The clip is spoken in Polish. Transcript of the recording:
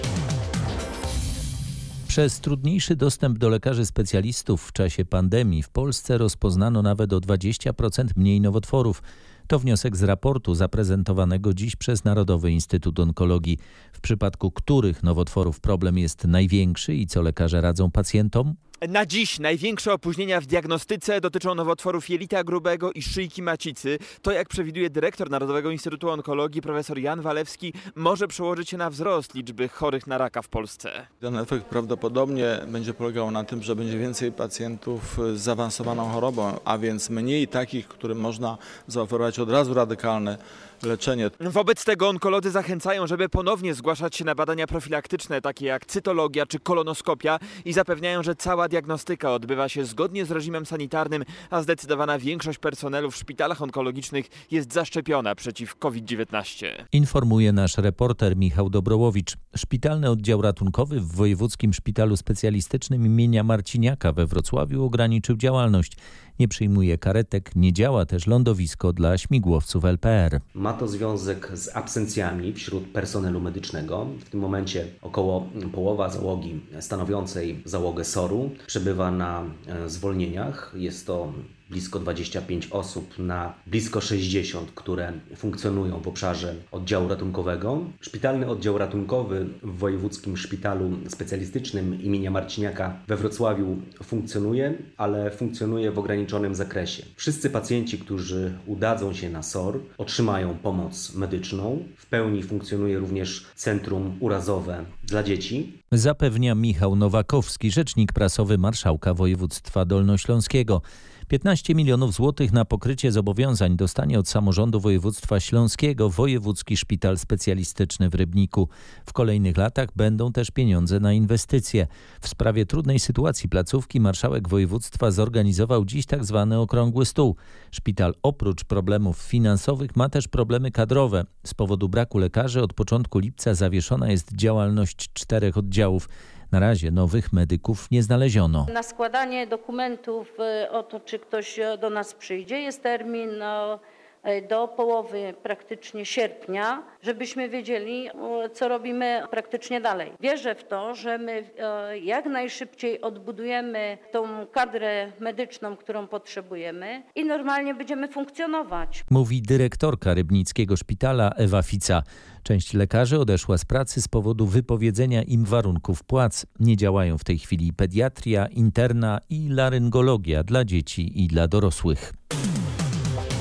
Przez trudniejszy dostęp do lekarzy specjalistów w czasie pandemii w Polsce rozpoznano nawet o 20% mniej nowotworów. To wniosek z raportu zaprezentowanego dziś przez Narodowy Instytut Onkologii, w przypadku których nowotworów problem jest największy i co lekarze radzą pacjentom? Na dziś największe opóźnienia w diagnostyce dotyczą nowotworów jelita grubego i szyjki macicy. To, jak przewiduje dyrektor Narodowego Instytutu Onkologii profesor Jan Walewski, może przełożyć się na wzrost liczby chorych na raka w Polsce. Ten efekt prawdopodobnie będzie polegał na tym, że będzie więcej pacjentów z zaawansowaną chorobą, a więc mniej takich, którym można zaoferować od razu radykalne leczenie. Wobec tego onkolodzy zachęcają, żeby ponownie zgłaszać się na badania profilaktyczne, takie jak cytologia czy kolonoskopia i zapewniają, że cała diagnostyka odbywa się zgodnie z reżimem sanitarnym, a zdecydowana większość personelu w szpitalach onkologicznych jest zaszczepiona przeciw COVID-19. Informuje nasz reporter Michał Dobrołowicz. Szpitalny oddział ratunkowy w Wojewódzkim Szpitalu Specjalistycznym imienia Marciniaka we Wrocławiu ograniczył działalność. Nie przyjmuje karetek, nie działa też lądowisko dla śmigłowców LPR. Ma to związek z absencjami wśród personelu medycznego. W tym momencie około połowa załogi stanowiącej załogę SOR-u przebywa na e, zwolnieniach. Jest to blisko 25 osób na blisko 60, które funkcjonują w obszarze oddziału ratunkowego. Szpitalny oddział ratunkowy w Wojewódzkim Szpitalu Specjalistycznym imienia Marciniaka we Wrocławiu funkcjonuje, ale funkcjonuje w ograniczonym zakresie. Wszyscy pacjenci, którzy udadzą się na SOR, otrzymają pomoc medyczną. W pełni funkcjonuje również centrum urazowe dla dzieci. Zapewnia Michał Nowakowski, rzecznik prasowy marszałka województwa dolnośląskiego. 15 milionów złotych na pokrycie zobowiązań dostanie od samorządu województwa śląskiego Wojewódzki Szpital Specjalistyczny w Rybniku. W kolejnych latach będą też pieniądze na inwestycje. W sprawie trudnej sytuacji placówki marszałek województwa zorganizował dziś tak zwany okrągły stół. Szpital oprócz problemów finansowych ma też problemy kadrowe. Z powodu braku lekarzy od początku lipca zawieszona jest działalność czterech oddziałów. Na razie nowych medyków nie znaleziono. Na składanie dokumentów e, o to, czy ktoś e, do nas przyjdzie, jest termin no, do połowy praktycznie sierpnia, żebyśmy wiedzieli, co robimy praktycznie dalej. Wierzę w to, że my jak najszybciej odbudujemy tą kadrę medyczną, którą potrzebujemy i normalnie będziemy funkcjonować. Mówi dyrektorka Rybnickiego Szpitala Ewa Fica. Część lekarzy odeszła z pracy z powodu wypowiedzenia im warunków płac. Nie działają w tej chwili pediatria, interna i laryngologia dla dzieci i dla dorosłych.